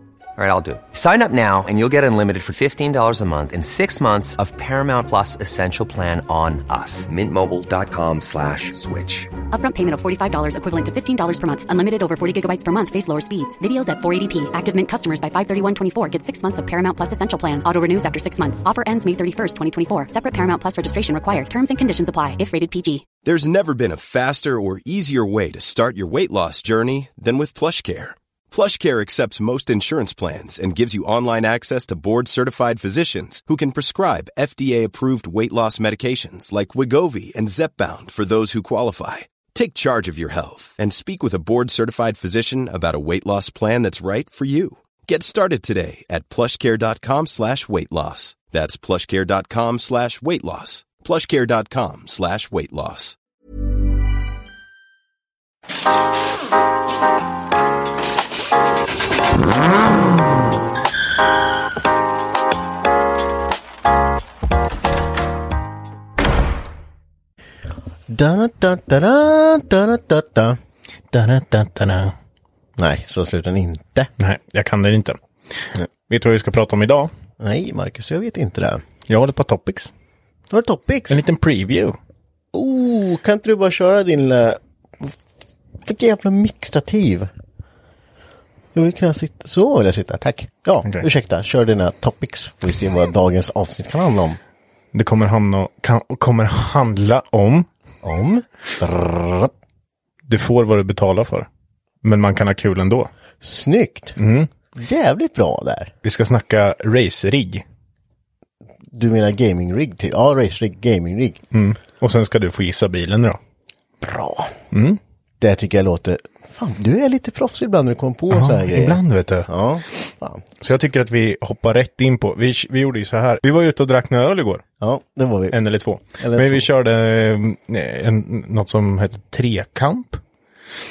All right, I'll do it. Sign up now and you'll get unlimited for $15 a month in six months of Paramount Plus Essential Plan on us. Mintmobile.com slash switch. Upfront payment of $45 equivalent to $15 per month. Unlimited over 40 gigabytes per month. Face lower speeds. Videos at 480p. Active Mint customers by 531.24 get six months of Paramount Plus Essential Plan. Auto renews after six months. Offer ends May 31st, 2024. Separate Paramount Plus registration required. Terms and conditions apply if rated PG. There's never been a faster or easier way to start your weight loss journey than with PlushCare. PlushCare accepts most insurance plans and gives you online access to board-certified physicians who can prescribe FDA-approved weight loss medications like Wigovi and Zepbound for those who qualify. Take charge of your health and speak with a board-certified physician about a weight loss plan that's right for you. Get started today at plushcare.com slash weight loss. That's plushcare.com slash weight loss. plushcare.com slash weight loss. Nej, så slutar den inte. Nej, jag kan det inte. Vet du vad vi ska prata om idag? Nej, Marcus, jag vet inte det. Jag har ett par topics. Du har topics. En liten preview. Oh, kan inte du bara köra din lilla... Vilket jävla mixtativ. Jag vill kunna sitta... Så vill jag sitta, tack. Ja, Okej. ursäkta. Kör dina topics. Får vi se vad dagens avsnitt kan handla om. Det kommer, hamna, kan, kommer handla om Om... Brrr. du får vad du betalar för. Men man kan ha kul ändå. Snyggt. Jävligt bra där. Vi ska snacka race-rigg. Du menar gaming rig till? Ja, race rig, gaming rig. Och sen ska du få gissa bilen då. Bra. Det tycker jag låter... Fan, du är lite proffsig ibland när du kommer på så här grejer. ibland vet du. Ja, fan. Så jag tycker att vi hoppar rätt in på, vi, vi gjorde ju så här. Vi var ute och drack några öl igår. Ja, det var vi. En eller två. Eller Men två. vi körde eh, en, något som heter trekamp.